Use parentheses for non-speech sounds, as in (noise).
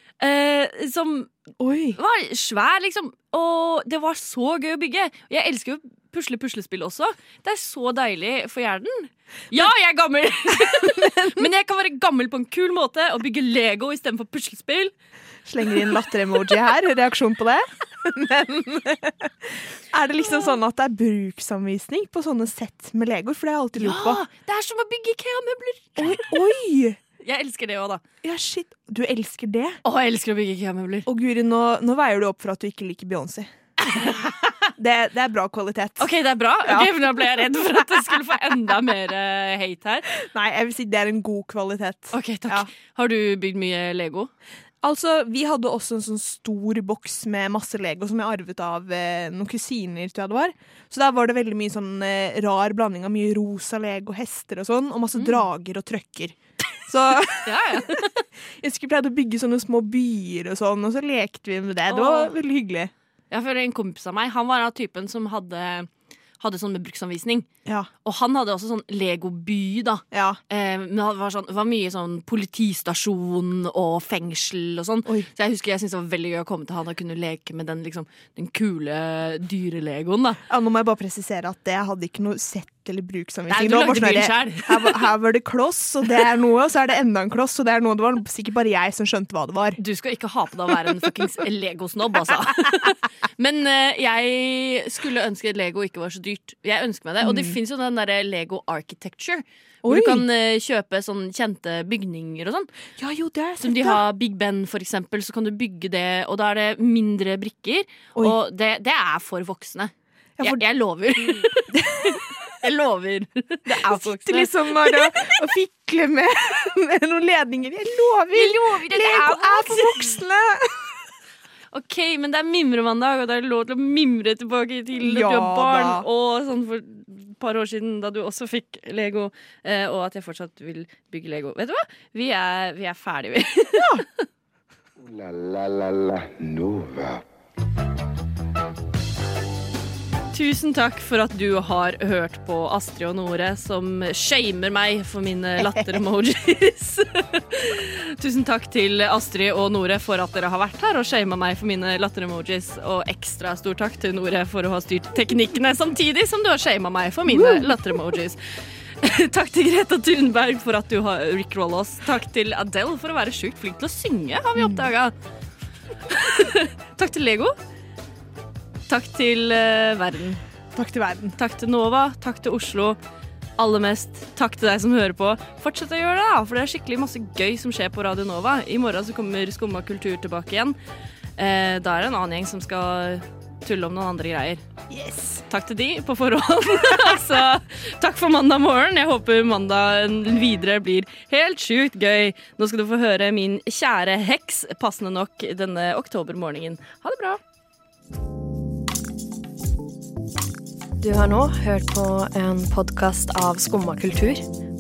eh, som var svær, liksom. Og det var så gøy å bygge. Jeg elsker jo pusle puslespill også. Det er så deilig for hjernen. Ja, jeg er gammel! (laughs) Men jeg kan være gammel på en kul måte og bygge Lego istedenfor puslespill. Slenger inn latter-emoji her, reaksjon på det. Men (laughs) er det liksom sånn at det er bruksanvisning på sånne sett med Legoer? For det har jeg alltid lurt på. Ja, det er som å bygge IKEA-møbler. Oi, oi! Jeg elsker det òg, da. Ja, shit. Du elsker det? Å, jeg elsker å bygge IKEA-møbler. Og Guri, nå, nå veier du opp for at du ikke liker (laughs) Beyoncé. Det, det er bra kvalitet. Ok, det er bra. Ja. Ok, men Da ble jeg redd for at jeg skulle få enda mer eh, hate her. Nei, jeg vil si det er en god kvalitet. Ok, takk. Har du bygd mye Lego? Altså, Vi hadde også en sånn stor boks med masse Lego som jeg arvet av eh, noen kusiner. tror jeg det var. Så der var det veldig mye sånn eh, rar blanding av mye rosa Lego, hester og sånn, og masse Mm. drager og trøkker. Så (laughs) jeg skulle pleide å bygge sånne små byer og sånn, og så lekte vi med det. Det var Åh. veldig hyggelig. (laughs) Jeg føler En kompis av meg han var av typen som hadde, hadde sånn med bruksanvisning. Ja. Og han hadde også sånn Lego-by, da. Eh, men det var, sånn, det var mye sånn politistasjon og fengsel og sånn. Så jeg husker jeg syntes det var veldig gøy å komme til han og kunne leke med den, liksom, den kule dyrelegoen. da Ja, nå må jeg bare presisere at det hadde ikke noe sett eller Nei, bruksanvisning. du Det var lagde bare sånn byen her, selv. Her, var- (laughs) her var det kloss, og det er noe, og så er det enda en kloss, og det er noe. Det var sikkert bare jeg som skjønte hva det var. Du skal ikke ha på deg å være en fuckings Lego-snobb, altså. (laughs) Men eh, jeg skulle ønske Lego ikke var så dyrt. Jeg ønsker meg det. Og det Mm. fins jo den derre Lego Architecture. Oi. Hvor du kan eh, kjøpe sånn kjente bygninger og sånn. Ja, jo, det har jeg Som sett, de ja. har Big Ben, for eksempel. Så kan du bygge det, og da er det mindre brikker. Og det, det er for voksne. jeg, jeg lover. (laughs) jeg lover. Det er for sitter voksne. liksom bare og, og fikler med, (laughs) med noen ledninger. Jeg lover! Jeg lover, dette Lego er er for voksne! Ok, men det er mimremandag, og det er lov til å mimre tilbake til Ja at du er barn. da. Og sånn for et par år siden, da du også fikk Lego, eh, og at jeg fortsatt vil bygge Lego. Vet du hva? Vi er, vi er ferdige, vi. La, la, la, la Nova. Tusen takk for at du har hørt på Astrid og Nore, som shamer meg for mine latter-emojis. (laughs) Tusen takk til Astrid og Nore for at dere har vært her og shama meg for mine latter-emojis. Og ekstra stor takk til Nore for å ha styrt teknikkene, samtidig som du har shama meg for mine latter-emojis. (laughs) Takk til Greta Thunberg for at du har rickrolla oss. Takk til Adele for å være sjukt flink til å synge, har vi oppdaga. (laughs) Takk til Lego. Takk til eh, verden. Takk til verden. Takk til Nova. Takk til Oslo. Aller mest takk til deg som hører på. Fortsett å gjøre det, da, for det er skikkelig masse gøy som skjer på Radio Nova. I morgen så kommer Skumma kultur tilbake igjen. Eh, da er det en annen gjeng som skal tulle om noen andre greier. Takk til de på forhånd. (laughs) altså, takk for mandag morgen. Jeg håper mandagen videre blir helt sjukt gøy. Nå skal du få høre min kjære heks, passende nok denne oktobermorgenen. Ha det bra. Du har nå hørt på en podkast av Skumma kultur.